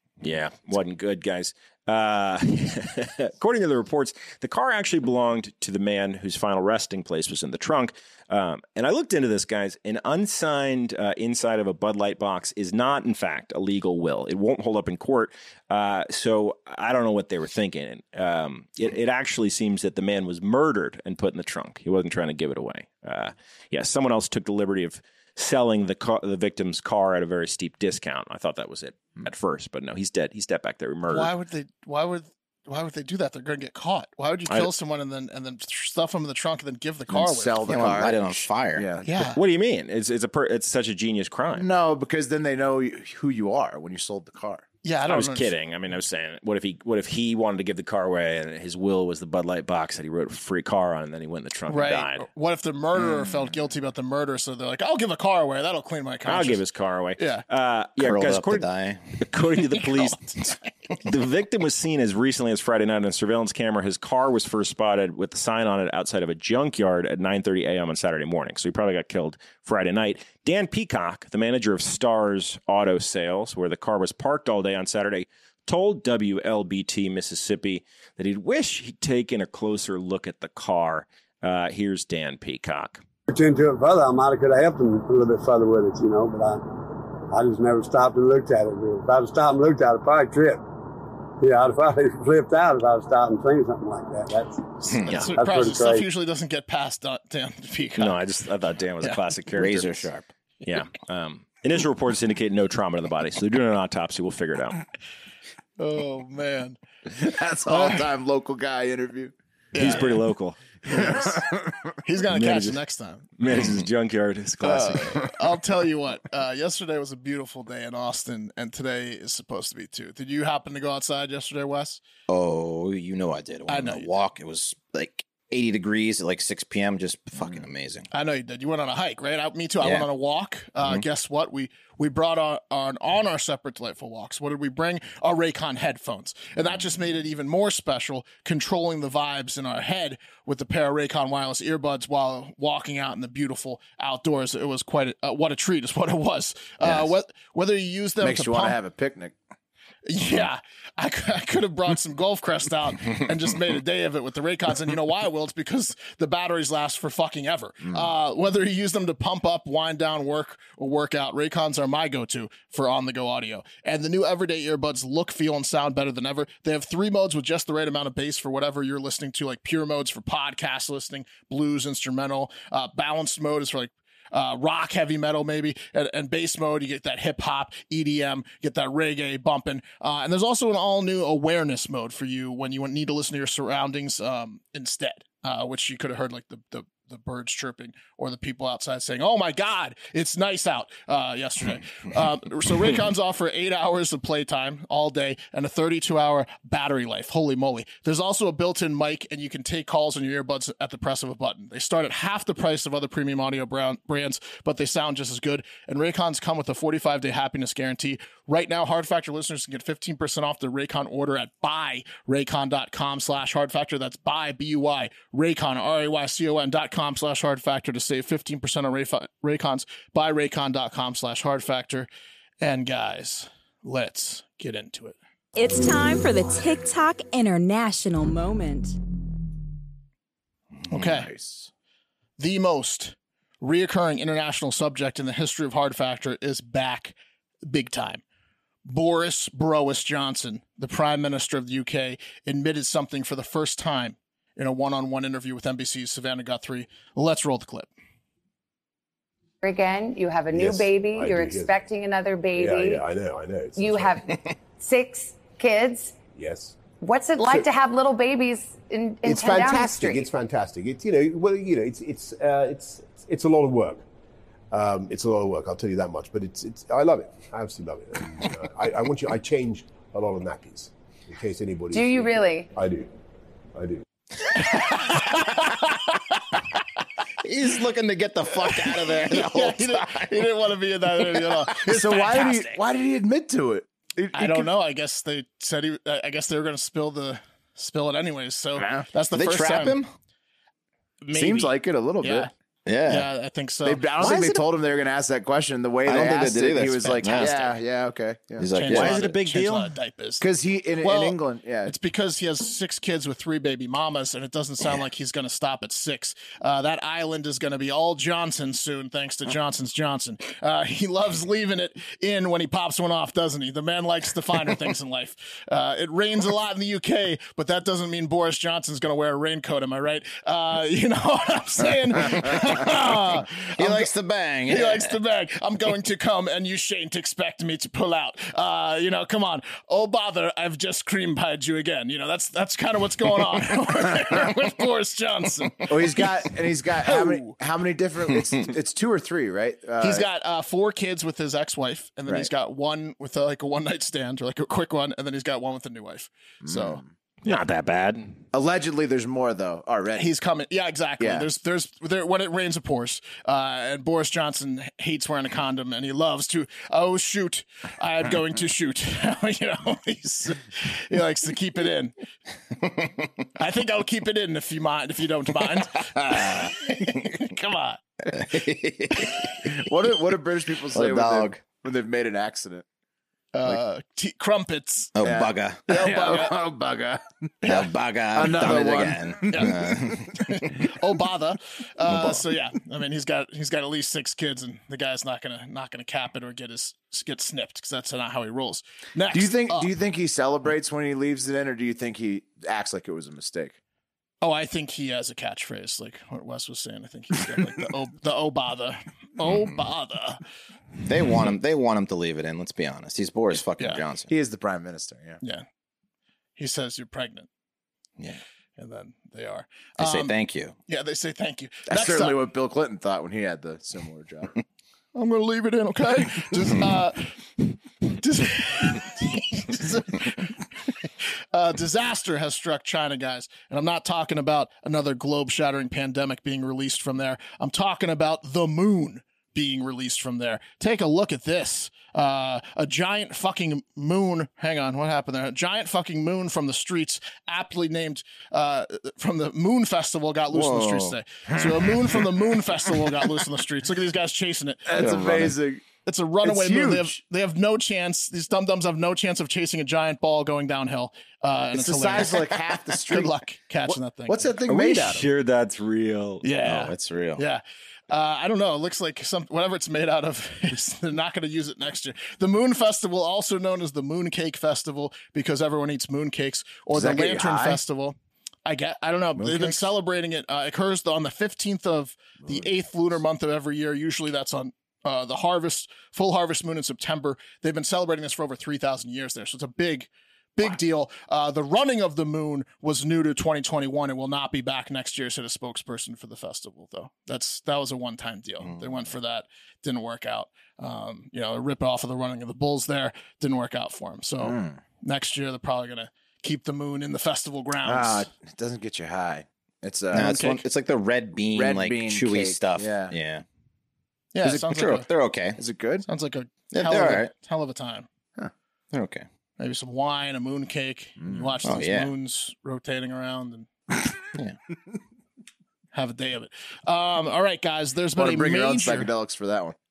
Yeah, wasn't good, guys. Uh, according to the reports, the car actually belonged to the man whose final resting place was in the trunk. Um, and I looked into this, guys. An unsigned uh, inside of a Bud Light box is not, in fact, a legal will. It won't hold up in court. Uh, so I don't know what they were thinking. Um, it, it actually seems that the man was murdered and put in the trunk. He wasn't trying to give it away. Uh, yeah, someone else took the liberty of selling the car, the victim's car at a very steep discount. I thought that was it at first, but no, he's dead. He's dead back there. He murdered. why would they? Why would? Why would they do that? They're going to get caught. Why would you I- kill someone and then and then stuff them in the trunk and then give the and car away? sell the Yeah, car. light it on fire. Yeah. Yeah, What do you mean? It's it's a per, it's such a genius crime. No, because then they know who you are when you sold the car. yeah. I I, don't. was understand. kidding. I mean, I was saying, what if he what if he wanted to give the car away and his will was the Bud Light box that he wrote free car on, and then he went in the trunk Right. Oh, and died. Hmm. What if the murderer felt guilty about the murder? So they're like, "I'll give a car away. That'll clean my I'll conscience." give his car away. Yeah. uh, yeah, Curled guys. up to According, die. According to the police, the victim was seen as recently as Friday night on a surveillance camera. His car was first spotted with the sign on it outside of a junkyard at 9:30 a.m. on Saturday morning. So he probably got killed Friday night. Dan Peacock, the manager of Stars Auto Sales, where the car was parked all day on Saturday, told WLBT Mississippi that he'd wish he'd taken a closer look at the car. Uh, here's Dan Peacock. looked into it further, I might have could have helped him a little bit further with it, you know. But I, I just never stopped and looked at it. If I'd have stopped and looked at it, I'd probably trip. Yeah, I'd probably flipped out if I'd have stopped and seen something like that. That's Hmm, That's That's probably pretty stuff great. usually doesn't get past Dan Dan Peacock. No, I just I thought Dan was a classic character. Razor sharp. Yeah. Um, initial reports indicate no trauma to the body, so they're doing an autopsy. We'll figure it out. Oh man. That's all time local guy interview. He's pretty local. He's gonna catch Manager. you next time. Manages a junkyard. It's classic. Uh, I'll tell you what. Uh, yesterday was a beautiful day in Austin, and today is supposed to be too. Did you happen to go outside yesterday, Wes? Oh, you know I did. I went know on a you did. walk. It was like 80 degrees at like 6 p.m. Just fucking amazing. I know you did. You went on a hike, right? I, me too. I Yeah. went on a walk. Uh, Mm-hmm. Guess what? We we brought on, on on our separate delightful walks. What did we bring? Our Raycon headphones, and that just made it even more special. Controlling the vibes in our head with the pair of Raycon wireless earbuds while walking out in the beautiful outdoors. It was quite a, uh, what a treat is what it was. Uh, what, whether you use them Makes to you want to pump- have a picnic. yeah, I, cou- I could have brought some Gulf Crest out and just made a day of it with the Raycons. And you know why, Will? It's because the batteries last for fucking ever. Uh, whether you use them to pump up, wind down, work, or work out, Raycons are my go to for on the go audio. And the new everyday earbuds look, feel, and sound better than ever. They have three modes with just the right amount of bass for whatever you're listening to, like pure modes for podcast listening, blues, instrumental, uh, balanced mode is for like uh, rock, heavy metal, maybe, and, and bass mode. You get that hip hop, EDM, get that reggae bumping. Uh, and there's also an all new awareness mode for you when you need to listen to your surroundings um, instead, uh, which you could have heard like the, the, the birds chirping or the people outside saying, Oh my God, it's nice out uh, yesterday. uh, so Raycons offer eight hours of playtime all day and a 32 hour battery life. Holy moly. There's also a built in mic and you can take calls on your earbuds at the press of a button. They start at half the price of other premium audio brown- brands, but they sound just as good. And Raycons come with a 45 day happiness guarantee. Right now, Hard Factor listeners can get 15% off their Raycon order at buyraycon.com slash hard factor. That's buy, B-U-Y, Raycon, R-A-Y-C-O-N dot com slash hard factor to save 15% on Rayfi- Raycons, buyraycon.com slash hard factor. And guys, let's get into it. It's time for the TikTok International Moment. Okay. The most reoccurring international subject in the history of Hard Factor is back big time. Boris Brois Johnson, the Prime Minister of the UK, admitted something for the first time in a one on one interview with NBC's Savannah Guthrie. Let's roll the clip. Again, you have a new Yes, baby. I You're do hear that. expecting another Yeah, baby. yeah, I know, I know. It's You it's like- have six kids. yes. What's it like So- to have little babies in, in it's 10 Downing fantastic. Street? It's fantastic. It's you know, well, you know, it's it's uh, it's it's a lot of work. Um, it's a lot of work. I'll tell you that much. But it's it's I love it. I absolutely love it. And, uh, I, I want you. I change a lot of nappies in case anybody. Do you really? I do. I do. He's looking to get the fuck out of there the whole He didn't, he didn't want to be in that interview at all. so why did he why did he admit to it? It- I it don't could- know. I guess they said he, I guess they were going to spill the. Spill it anyways. So Yeah. that's the They first trap time. him? Maybe. Seems like it a little Yeah. bit. Yeah. Yeah, I think so. They, I don't Why think is they it a- told him they were going to ask that question. The way I they don't think they asked did it, either. he It's was like, fantastic. "Yeah, yeah, okay." Because He's like, Changed yeah. Why lot is it a of- big changed deal? lot of diapers. he in, Well, in England, yeah, It's because he has six kids with three baby mamas, and it doesn't sound like he's going to stop at six. Uh, that island is going to be all Johnson soon, thanks to Johnson's Johnson. Uh, he loves leaving it in when he pops one off, doesn't he? The man likes the finer things in life. Uh, it rains a lot in the UK, but that doesn't mean Boris Johnson's going to wear a raincoat. Am I right? Uh, you know what I'm saying? He likes to bang. He likes the bag. I'm going to come and you shan't expect me to pull out. Uh, you know, come on. Oh bother, I've just cream pied you again. You know, that's that's kind of what's going on with Boris Johnson. Oh, he's got and he's got how many how many different? It's it's two or three, right? Uh, Oh. He's got uh, four kids with his ex-wife, and then he's Right. got one with uh, like a one-night stand or like a quick one, and then he's got one with a new wife. Hmm. So Not that bad. allegedly there's more though already. he's coming. Yeah, exactly. Yeah. There's there's there when it rains, it pours. Uh, and Boris Johnson hates wearing a condom, and he loves to oh shoot, I'm going to shoot. you know, he's, he likes to keep it in. I think I'll keep it in if you mind. If you don't mind, come on. what do what do British people say when, dog. They've, when they've made an accident? Uh, t- crumpets. Oh, Yeah. bugger. Yeah, oh, bugger! Oh, bugger. Another Done it one. again. Uh, Oh bother. Uh, So yeah, I mean he's got he's got at least six kids, and the guy's not gonna not gonna cap it or get his get snipped because that's not how he rolls. Next, Do uh, you think up. do you think he celebrates when he leaves it in, or do you think he acts like it was a mistake? Oh, I think he has a catchphrase, like what Wes was saying. I think he's got like the oh, the oh bother, oh bother. They want him. They want him to leave it in. Let's be honest. He's Boris fucking Yeah. Johnson. He is the prime minister. Yeah. Yeah, he says you're pregnant, Yeah. and then they are. They say Um, thank you. Yeah, they say thank you. That's Next certainly up- what Bill Clinton thought when he had the similar job. I'm gonna leave it in, okay? Just, uh, just, uh, disaster has struck China, guys. And I'm not talking about another globe shattering pandemic being released from there. I'm talking about the moon being released from there. Take a look at this. Uh, a giant fucking moon. Hang on, what happened there? A giant fucking moon from the streets, aptly named uh, from the Moon Festival, got loose in the streets today. So a moon from the Moon Festival got loose in the streets. Look at these guys chasing it. That's amazing. It's a runaway It's moon. They have, huge. they have no chance. These dum dums have no chance of chasing a giant ball going downhill. Uh, and It's it's, the hilarious. size of like half the street. Good luck catching that thing. What's that thing Are we made out of? sure that's real? Yeah. Oh, it's real. Yeah. Uh, I don't know. It looks like some whatever it's made out of. is- they're not going to use it next year. The Moon Festival, also known as the Moon Cake Festival, because everyone eats moon cakes, or Does the that get you Lantern high? Festival. I get. I don't know. They've been cakes? celebrating it. Uh, it occurs on the fifteenth of the eighth lunar month of every year. Usually, that's on. Uh, the harvest, full harvest moon in September. They've been celebrating this for over 3,000 years there. So it's a big, big deal. Uh, the running of the moon was new to 2021 and will not be back next year, said a spokesperson for the festival. Though that's that was a one-time deal. They Hmm. went for that, didn't work out. Um, you know, a rip off of the running of the bulls there didn't work out for them. So Hmm. next year they're probably gonna keep the moon in the festival grounds. Ah, it doesn't get you high. It's uh, No, it's, Moon one, cake. it's like the red bean, Red like bean chewy cake, stuff. yeah. yeah. yeah, Is it- sounds they're, like a, they're okay. is it good? sounds like a Yeah, hell, they're of all a right. hell of a time. They're okay. Maybe some wine, a moon cake. and You watch Oh, these yeah. moons rotating around and Yeah. have a day of it. Um, all right, guys. There's been Want to a bring your own major psychedelics for that one?